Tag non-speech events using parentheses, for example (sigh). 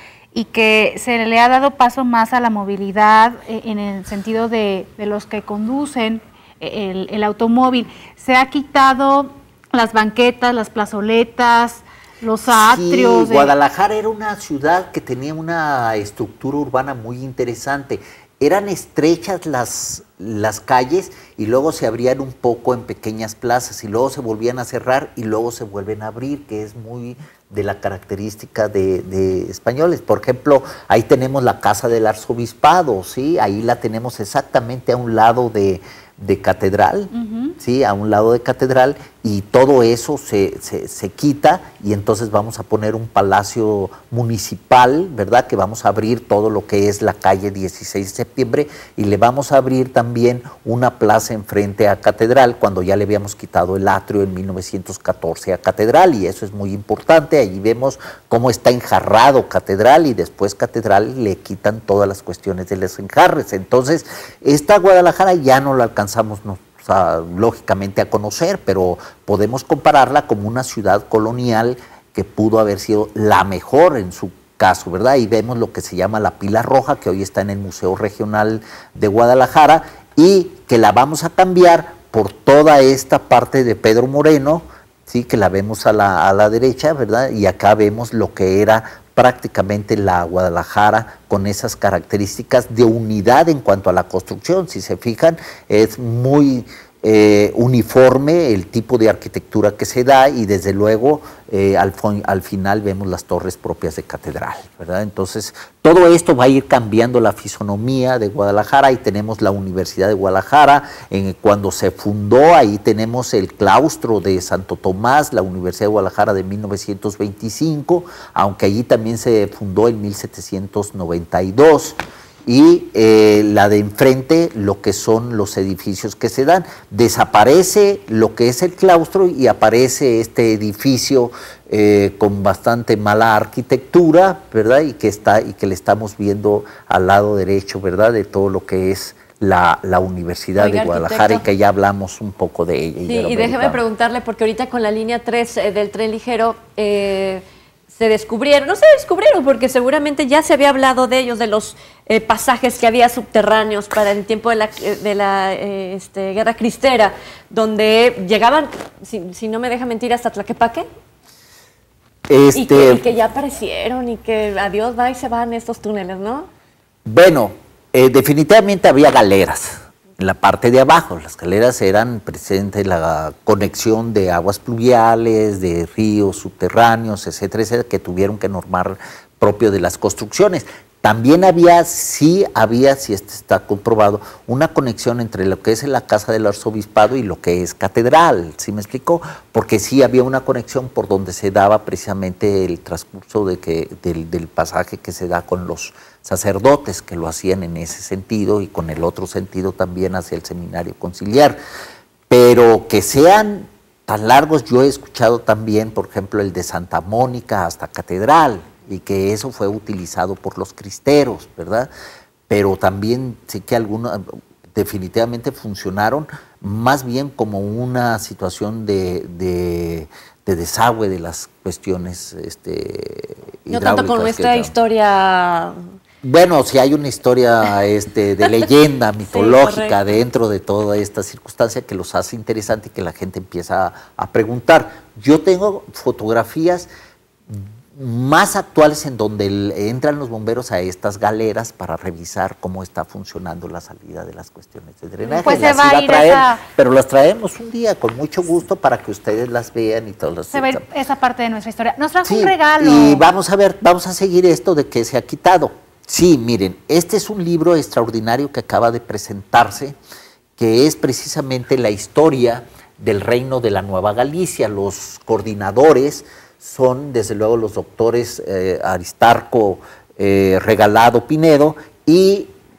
y que se le ha dado paso más a la movilidad eh, en el sentido de, de los que conducen el, el automóvil. Se ha quitado las banquetas, las plazoletas, los atrios. Sí, Guadalajara era una ciudad que tenía una estructura urbana muy interesante. Eran estrechas las, las calles y luego se abrían un poco en pequeñas plazas y luego se volvían a cerrar y luego se vuelven a abrir, que es muy de la característica de, de, españoles. Por ejemplo, ahí tenemos la casa del arzobispado, ¿sí? Ahí la tenemos exactamente a un lado de, de catedral, ¿sí? a un lado de catedral, y todo eso se, se, quita y entonces vamos a poner un palacio municipal, ¿verdad? Que vamos a abrir todo lo que es la calle 16 de septiembre y le vamos a abrir también una plaza enfrente a catedral cuando ya le habíamos quitado el atrio en 1914 a catedral y eso es muy importante, allí vemos cómo está enjarrado catedral y después catedral le quitan todas las cuestiones de los enjarres. Entonces, esta Guadalajara ya no la lógicamente a conocer, pero podemos compararla como una ciudad colonial que pudo haber sido la mejor en su caso, ¿verdad? Y vemos lo que se llama la pila roja, que hoy está en el Museo Regional de Guadalajara, y que la vamos a cambiar por toda esta parte de Pedro Moreno, sí, que la vemos a la, a la derecha, ¿verdad? Y acá vemos lo que era prácticamente la Guadalajara con esas características de unidad en cuanto a la construcción. Si se fijan, es muy eh, uniforme el tipo de arquitectura que se da y desde luego eh, al, al, final vemos las torres propias de catedral, ¿verdad? Entonces, todo esto va a ir cambiando la fisonomía de Guadalajara y tenemos la Universidad de Guadalajara, en, cuando se fundó ahí tenemos el claustro de Santo Tomás, la Universidad de Guadalajara de 1925, aunque allí también se fundó en 1792 y eh, la de enfrente lo que son los edificios que se dan. Desaparece lo que es el claustro y aparece este edificio eh, con bastante mala arquitectura, ¿verdad? Y que, está, y que le estamos viendo al lado derecho, ¿verdad? De todo lo que es la, Universidad de Guadalajara y que ya hablamos un poco de ella. Y, sí, y déjeme preguntarle, porque ahorita con la línea 3 eh, del tren ligero se descubrieron, no se descubrieron porque seguramente ya se había hablado de ellos, de los eh, pasajes que había subterráneos para el tiempo de la, eh, de la eh, este, guerra cristera, donde llegaban, si, no me deja mentir, hasta Tlaquepaque. Este... Y, que, que, ya aparecieron y que adiós, va y se van estos túneles, ¿no? Bueno, definitivamente había galeras, en la parte de abajo. Las escaleras eran presente la conexión de aguas pluviales, de ríos subterráneos, etcétera, etcétera, que tuvieron que normar propio de las construcciones. También había, sí había, si está comprobado, una conexión entre lo que es la casa del arzobispado y lo que es catedral, ¿sí me explico? Porque sí había una conexión por donde se daba precisamente el transcurso de que, del, del pasaje que se da con los sacerdotes que lo hacían en ese sentido y con el otro sentido también hacia el seminario conciliar. Pero que sean tan largos, yo he escuchado también, por ejemplo, el de Santa Mónica hasta Catedral, y que eso fue utilizado por los cristeros, ¿verdad? Pero también sí que algunos definitivamente funcionaron más bien como una situación de, de, desagüe de las cuestiones este, No tanto con nuestra historia bueno, si hay una historia este, de (laughs) leyenda mitológica dentro de toda esta circunstancia que los hace interesante y que la gente empieza a, a preguntar. Yo tengo fotografías más actuales en donde entran los bomberos a estas galeras para revisar cómo está funcionando la salida de las cuestiones de drenaje. Pues se va a ir Pero las traemos un día con mucho gusto para que ustedes las vean y todas Se ve esa parte de nuestra historia. Nos trajo un regalo. Y vamos a ver, vamos a seguir esto de que se ha quitado. Sí, miren, este es un libro extraordinario que acaba de presentarse, que es precisamente la historia del reino de la Nueva Galicia. Los coordinadores son desde luego los doctores eh, Aristarco eh, Regalado Pinedo y